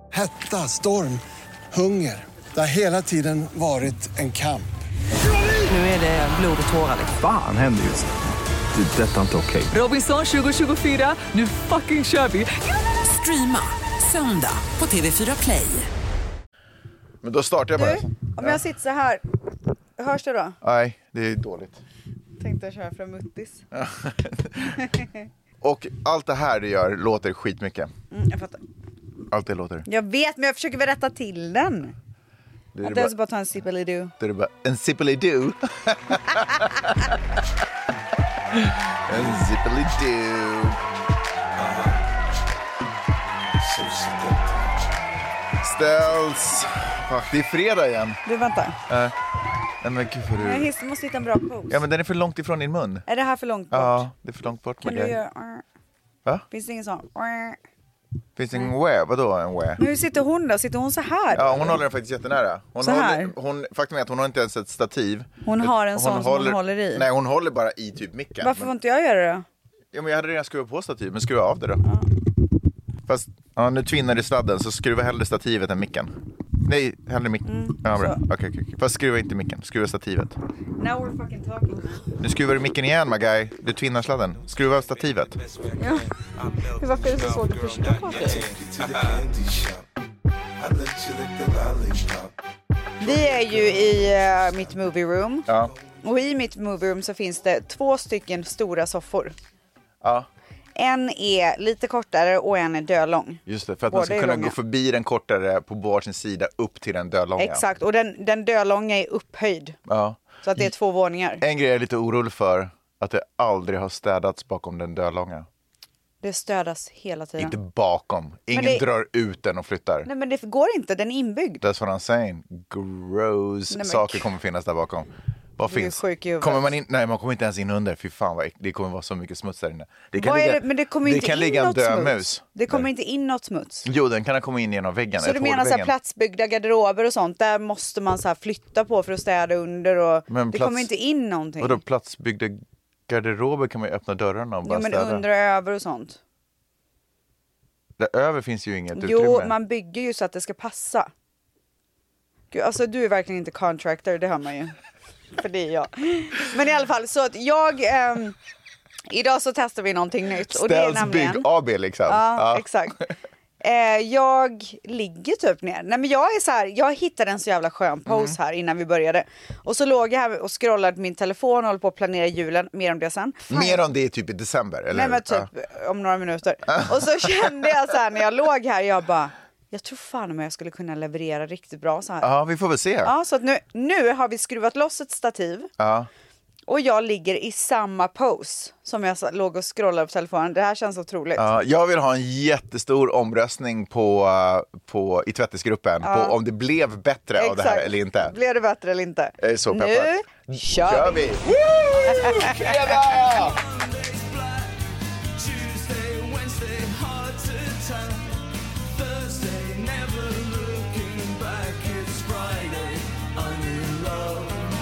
Hetta, storm, hunger. Det har hela tiden varit en kamp. Nu är det blod och tårar. liksom. Fan händer just nu. Det. är Detta är inte okej. Robinson 2024, nu fucking kör vi! Streama söndag på TV4 Play. Men då startar jag bara. Om jag sitter så här, hörs det då? Nej, det är dåligt. Tänkte jag köra från Muttis. Och allt det här du gör låter skitmycket. Mm, jag fattar. Allt det låter. Jag vet, men jag försöker väl rätta till den. Det är Att bara, jag ska bara ta en sippelidu. det är bara en zippelido. en zippelido. Ställs. Fuck, det är fredag igen. Du, vänta. Nej, men gud för Jag du. hiss, måste hitta en bra pose. Ja men den är för långt ifrån din mun. Är det här för långt bort? Ja, det är för långt bort. kan men du det- göra... Va? Finns det ingen sån? Finns det en where? Vadå en where? Men hur sitter hon då? Sitter hon så här? Ja, hon håller den faktiskt jättenära. Hon Eh, Så här? Håller, hon, faktum är att hon har inte ens ett stativ. Hon har en sån som hon håller i. Nej, hon håller bara i typ micken. Varför får men, inte jag göra det då? ja, men jag hade redan skruvat på stativ, men skruva av det då. Fast ja, nu tvinnar du sladden, så skruva hellre stativet än micken. Nej, hellre micken. ja, bra. Mm, så. Okej, okej, okej. Fast skruva inte micken, skruva stativet. Now we're fucking talking. Nu skruvar du micken igen, my guy. Du tvinnar sladden. Skruva av stativet. Varför är det så svårt att förstå? Vi är ju i eh, mitt movie room. Ja. Och i mitt movie room så finns det två stycken stora soffor. ja, En är lite kortare och en är dölång. just det. För att Båda man ska är kunna långa. gå förbi den kortare på varsin sida upp till den dödlånga. Exakt, och den, den dölånga är upphöjd. Ja. Så att det är två våningar. En grej jag är lite orolig för, att det aldrig har städats bakom den dödlånga. Det stödas hela tiden. Inte bakom. Ingen det- drar ut den och flyttar. Nej men det går inte, den är inbyggd. That's what I'm saying. Gross Nej, men- saker kommer finnas där bakom. Vad Du är finns? sjuk i huvudet. kommer man in? Nej, man kommer inte ens in under. Fy fan, vad äck- det kommer vara så mycket smuts där inne. Det Vad är det? Men det kommer ju det inte kan in ligga en något död smuts. mus. Det kommer där. inte in något smuts. Jo, den kan ha kommit in genom väggen. Så du ett menar så här hårväggen. platsbyggda garderober och sånt, där måste man så här flytta på för att städa under och Men det plats- kommer inte in någonting. Vadå, platsbyggda garderober kan man ju öppna dörrarna och bara Jo men städa. under och över och sånt. Där över finns ju inget Jo, utrymme. man bygger ju så att det ska passa. Gud, alltså du är verkligen inte contractor, det hör man ju. För det är jag. Men i alla fall, så att jag... ehm, idag så testar vi någonting nytt. Och det är Ställs nämligen... Bygg AB liksom. Ja, Ja. exakt. Eh, jag ligger typ ner. Nej, men jag, är så här, jag hittade en så jävla skön Mm. pose här innan vi började. Och så låg jag här och scrollade på min telefon och håller på att planera julen. Mer om det sen. Mer om det typ i december, eller Nej hur? men typ om några minuter. Och så kände jag så här när jag låg här, jag bara, jag tror fan om jag skulle kunna leverera riktigt bra så här. Ja, Ja, vi får väl se. Ja, så att nu, nu har vi skruvat loss ett stativ Ja. och jag ligger i samma pose som jag sa- låg och scrollade på telefonen. Det här känns otroligt. Ja, jag vill ha en jättestor omröstning på, eh, på, i tvättisgruppen på om det blev bättre av det här eller inte. Blev det bättre eller inte? Jag är så peppad. Nu kör, Kör vi. vi! Woo! Fredag!